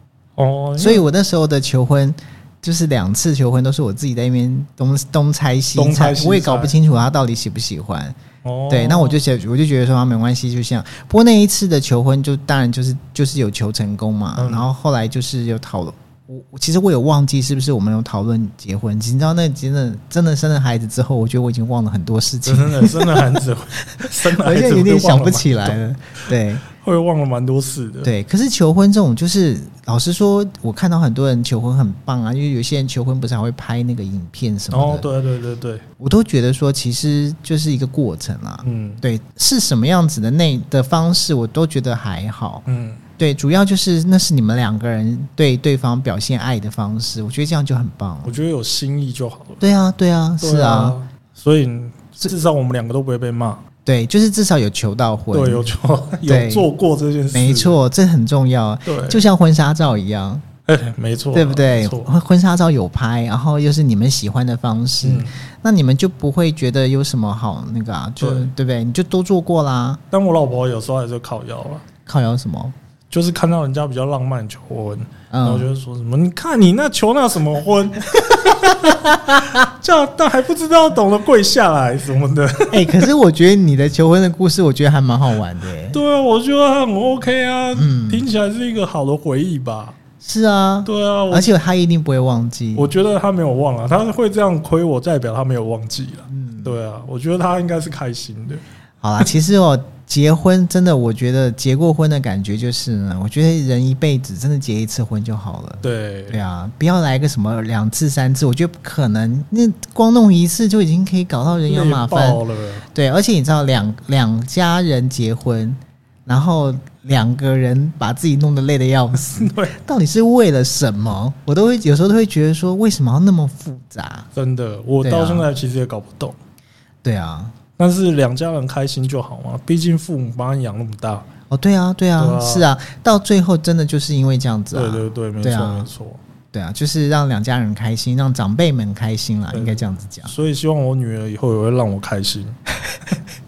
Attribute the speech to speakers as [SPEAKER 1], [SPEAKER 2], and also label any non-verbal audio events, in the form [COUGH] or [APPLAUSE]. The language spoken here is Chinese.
[SPEAKER 1] 哦，
[SPEAKER 2] 所
[SPEAKER 1] 以
[SPEAKER 2] 以我那时候的求婚。就是两次求婚都是我自己在那边东东猜西
[SPEAKER 1] 东猜西
[SPEAKER 2] 我也搞
[SPEAKER 1] 猜
[SPEAKER 2] 不清楚他到底喜不喜欢。
[SPEAKER 1] 哦，
[SPEAKER 2] 对，那我
[SPEAKER 1] [LAUGHS]
[SPEAKER 2] 就觉我就觉得说啊，没关系，就这样。不过那一次的求婚就当然就是就是有求成功嘛，
[SPEAKER 1] 嗯
[SPEAKER 2] 然后后来就是有讨论。我我其实我有忘记是不是我们有讨论结婚，你知道那真的真的生了孩子之后，我觉得我已经忘了很多事情
[SPEAKER 1] [LAUGHS] 真，的生了孩子，生
[SPEAKER 2] 我
[SPEAKER 1] 了孩
[SPEAKER 2] 现在
[SPEAKER 1] 子
[SPEAKER 2] 有点
[SPEAKER 1] 会忘
[SPEAKER 2] 想
[SPEAKER 1] 了
[SPEAKER 2] 不
[SPEAKER 1] 蛮
[SPEAKER 2] 起来，了。对
[SPEAKER 1] 会忘了蛮多事的。
[SPEAKER 2] 对，可是求婚这种就是老实说，我看到很多人求婚很棒啊，因为有些人求婚不是还会拍那个影片什么
[SPEAKER 1] 哦，
[SPEAKER 2] 的，
[SPEAKER 1] 对对对对，
[SPEAKER 2] 我都觉得说其实就是一个过程啊。
[SPEAKER 1] 嗯
[SPEAKER 2] 对，是什么样子的那的方式，我都觉得还好。
[SPEAKER 1] 嗯，
[SPEAKER 2] 对，主要就是那是你们两个人对对方表现爱的方式，我觉得这样就很棒了
[SPEAKER 1] 我觉得有心意就好了。
[SPEAKER 2] 对啊，对啊，是
[SPEAKER 1] 对
[SPEAKER 2] 啊，，
[SPEAKER 1] 所以至少我们两个都不会被骂。
[SPEAKER 2] 对，就是至少有求到婚，
[SPEAKER 1] 啊对，有做
[SPEAKER 2] 对
[SPEAKER 1] 有做过这件事，
[SPEAKER 2] 没，错，这很重要，
[SPEAKER 1] 对，
[SPEAKER 2] 就像婚纱照一样，
[SPEAKER 1] 哎，没错，
[SPEAKER 2] 对不对
[SPEAKER 1] 没？错啊
[SPEAKER 2] 婚婚纱照有拍，然后又是你们喜欢的方式，
[SPEAKER 1] 嗯，
[SPEAKER 2] 那你们就不会觉得有什么好那个啊？就
[SPEAKER 1] 对
[SPEAKER 2] 对不对？你就都做过啦，
[SPEAKER 1] 但我老婆有时候还是靠腰了，
[SPEAKER 2] 靠有什么？
[SPEAKER 1] 就是看到人家比较浪漫求婚，然后就
[SPEAKER 2] 嗯，
[SPEAKER 1] 会说什么：“你看你那求那什么婚， [LAUGHS] 叫但还不知道懂得跪下来什么
[SPEAKER 2] [LAUGHS]
[SPEAKER 1] 的。
[SPEAKER 2] [LAUGHS] 哎、可是我觉得你的求婚的故事，我觉得还蛮好玩的、欸”。
[SPEAKER 1] 对啊，我觉得很 OK 啊，
[SPEAKER 2] 嗯
[SPEAKER 1] 听起来是一个好的回忆吧。
[SPEAKER 2] 是啊，
[SPEAKER 1] 对啊，我
[SPEAKER 2] 而且他一定不会忘记。
[SPEAKER 1] 我觉得他没有忘啊，他会这样亏我，代表他没有忘记了。
[SPEAKER 2] 嗯，
[SPEAKER 1] 对啊，我觉得他应该是开心的。
[SPEAKER 2] 好啦， [LAUGHS] 其实哦，结婚真的，我觉得结过婚的感觉就是呢，我觉得人一辈子真的结一次婚就好了。
[SPEAKER 1] 对，
[SPEAKER 2] 对啊，不要来个什么两次三次，我觉得不可能。那光弄一次就已经可以搞到人仰马
[SPEAKER 1] 累
[SPEAKER 2] 翻。
[SPEAKER 1] 爆了。，
[SPEAKER 2] 对，而且你知道两两家人结婚，然后两个人把自己弄得累得要 [LAUGHS] 死
[SPEAKER 1] 对，
[SPEAKER 2] 到底是为了什么？我都会有时候都会觉得说，为什么要那么复杂？
[SPEAKER 1] 真的，我
[SPEAKER 2] 对啊
[SPEAKER 1] 到现在其实也搞不懂。
[SPEAKER 2] 对啊，
[SPEAKER 1] 但是两家人开心就好嘛，毕竟父母把你养那么大。
[SPEAKER 2] 哦，对啊，对啊，
[SPEAKER 1] 对啊
[SPEAKER 2] 是啊，到最后真的就是因为这样子啊，
[SPEAKER 1] 对对对，没
[SPEAKER 2] 对
[SPEAKER 1] 错
[SPEAKER 2] 啊
[SPEAKER 1] 没错。
[SPEAKER 2] 对啊，就是让两家人开心，让长辈们开心啦，
[SPEAKER 1] 对
[SPEAKER 2] 应该这样子讲。
[SPEAKER 1] 所以希望我女儿以后也会让我
[SPEAKER 2] [LAUGHS]
[SPEAKER 1] 开心。